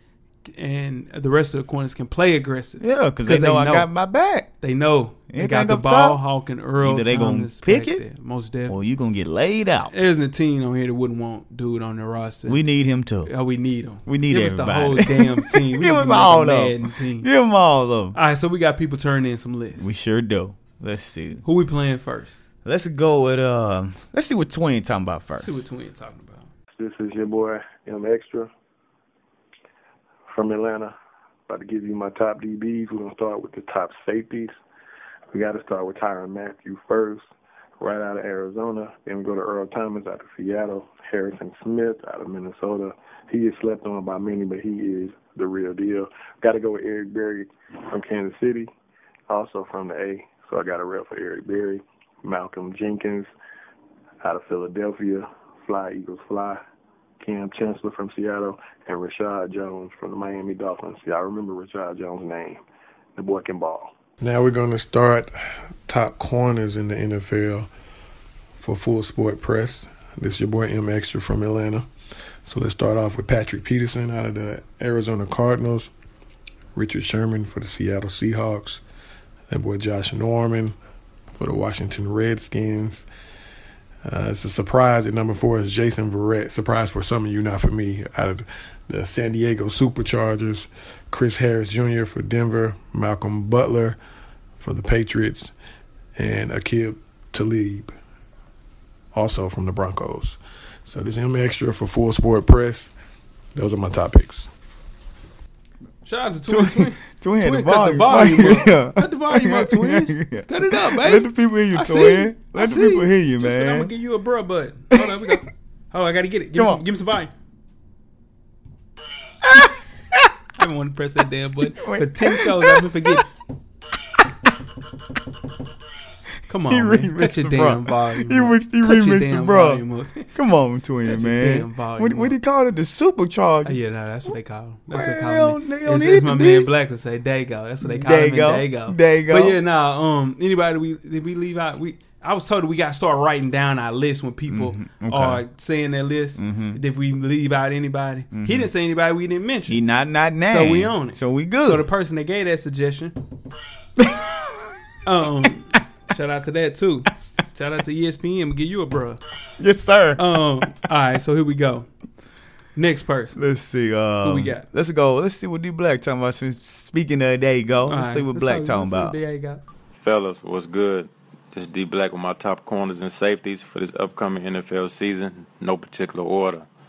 and the rest of the corners can play aggressive. Yeah, because they, 'Cause they know I know. got my back. They know they Anything got the up ball, top, Hawk and Earl. either they gonna Thomas pick back it, there, most definitely. Or you gonna get laid out. There's a team on here that wouldn't want dude on their roster. We need him too. oh, we need him. We need Give us everybody. the whole damn team. We Give need us to make a all of Madden them. Team. Give them all of them. All right, so we got people turning in some lists. We sure do. Let's see. Who we playing first? Let's go with um. Let's see what Twin talking about Let's first. see what Twin talking about. This is your boy M Extra from Atlanta. About to give you my top DBs. We're gonna start with the top safeties. We got to start with Tyron Matthew first, right out of Arizona. Then we go to Earl Thomas out of Seattle. Harrison Smith out of Minnesota. He is slept on by many, but he is the real deal. Got to go with Eric Berry from Kansas City, also from the A. So I got a rep for Eric Berry. Malcolm Jenkins out of Philadelphia. Fly Eagles Fly. Cam Chancellor from Seattle and Rashad Jones from the Miami Dolphins. See, I remember Rashad Jones' name. The boy can ball. Now we're going to start top corners in the NFL for Full Sport Press. This is your boy M Extra from Atlanta. So let's start off with Patrick Peterson out of the Arizona Cardinals, Richard Sherman for the Seattle Seahawks, that boy Josh Norman for the Washington Redskins. Uh, it's a surprise at number four is Jason Verrett. Surprise for some of you, not for me. Out of the San Diego Superchargers, Chris Harris Jr. for Denver, Malcolm Butler for the Patriots, and Akib Talib, also from the Broncos. So this M extra for Full Sport Press. Those are my top picks. Shout out to Twin. Twin, Twin, Twin cut the volume up. Cut the volume up, Twin. Cut it up, Let babe. the people hear you, I see Twin. I Let the see people hear you, Just when I'm man. gonna give you a bruh button. Hold on, we got. Oh, I gotta get it. Give, Come me, on. some, give me some volume. I don't want to press that damn button. Wait. But ten shows, I'm gonna forget. Come on, He man. Cut remixed your the damn bruh. volume. He up. mixed- he Cut your remixed the damn bruh. volume up. Come on, Twin, your man. damn volume What, what up. he called it? The supercharger. Oh, yeah, no, that's what they call him. That's Man, what they they call don't- him. they don't It's, need it's my to man be. Black would say Dago. That's what they call him. Dago. Dago. Dago. But yeah, nah. Um, anybody we if we leave out, we I was told that we got to start writing down our list when people Mm-hmm. Okay. Mm-hmm. are saying their list. If we leave out anybody, he didn't say anybody we didn't mention. He not not now. So we own it. So we good. So the person that gave that suggestion, um, shout out to that too. Shout out to E ESPN. Give you a bruh. yes, sir. Um, all right, so here we go. Next person. Let's see. Um, we got? Let's go. Let's see what D Black talking about. Since speaking of Dago, All let's right, see what Black let's talking see what about. they got. Fellas, what's good? This is D Black with my top corners and safeties for this upcoming NFL season, no particular order.